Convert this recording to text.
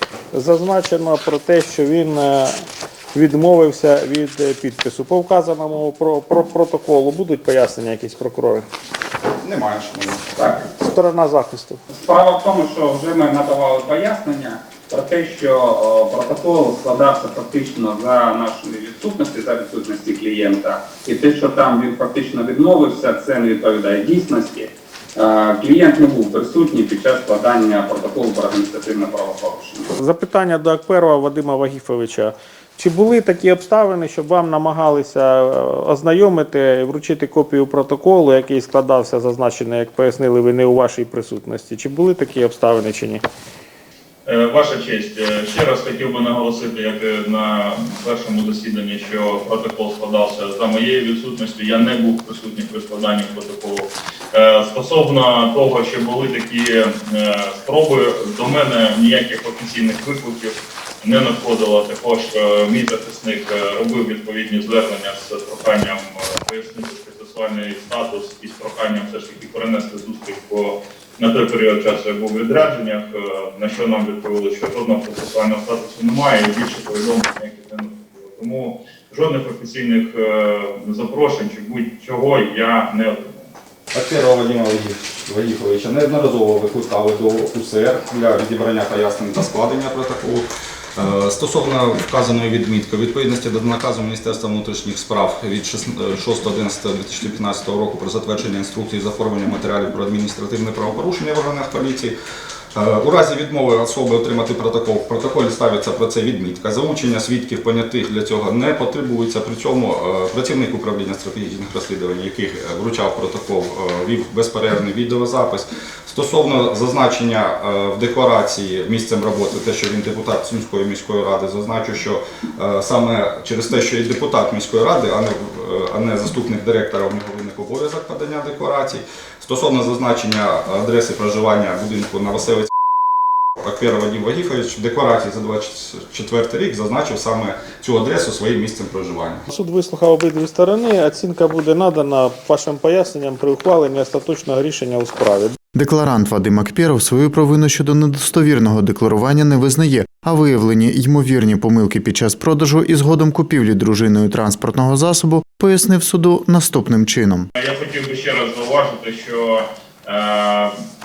Зазначено про те, що він е, відмовився від е, підпису. По вказаному про, про протоколу будуть пояснення якісь прокурори. Немає що. Так. Сторона захисту. Справа в тому, що вже ми надавали пояснення про те, що протокол складався фактично за нашої відсутності, за відсутності клієнта. І те, що там він фактично відмовився, це не відповідає дійсності. Е, Клієнт не був присутній під час складання протоколу про адміністративне правопорушення. Запитання до Акперова Вадима Вагіфовича. Чи були такі обставини, щоб вам намагалися е, ознайомити, вручити копію протоколу, який складався, зазначено, як пояснили ви, не у вашій присутності? Чи були такі обставини чи ні? Е, Ваша честь, е, ще раз хотів би наголосити, як на першому засіданні, що протокол складався за моєю відсутністю. Я не був присутній при складанні протоколу. Стосовно того, що були такі спроби, до мене ніяких офіційних викликів не надходило. Також е, мій захисник е, робив відповідні звернення з проханням е, пояснити процесуальний статус і з проханням все ж таки перенести зустріч по на той період часу я був у відрядженнях, на що нам відповіли, що жодного процесуального статусу немає, і більше повідомлень ніяких не надходило. Тому жодних офіційних запрошень чи будь-чого я не отримав. Актерова Вадима Вадіховича неодноразово викликали до УСР для відібрання пояснень та складення протоколу. Е, Стосовно вказаної відмітки, відповідності до наказу Міністерства внутрішніх справ від 6.11.2015 року про затвердження інструкцій з оформлення матеріалів про адміністративне правопорушення в органах поліції. Е, У разі відмови особи отримати протокол, в протоколі ставиться про це відмітка. Залучення свідків понятих для цього не потребується. При цьому е, працівник управління стратегічних розслідувань, який е, вручав протокол, вів безперервний відеозапис. Стосовно зазначення в декларації місцем роботи, те, що він депутат Сумської міської ради, зазначу, що саме через те, що є депутат міської ради, а не, а не заступник директора, у нього обов'язок подання декларацій. Стосовно зазначення адреси проживання будинку на Василиці Аквера Вадим Вагіфович в декларації за 24 рік зазначив саме цю адресу своїм місцем проживання. Суд вислухав обидві сторони. Оцінка буде надана вашим поясненням при ухваленні остаточного рішення у справі. Декларант Вадим Акпєров свою провину щодо недостовірного декларування не визнає, а виявлені ймовірні помилки під час продажу і згодом купівлі дружиною транспортного засобу пояснив суду наступним чином. Я хотів би ще раз зауважити, що е,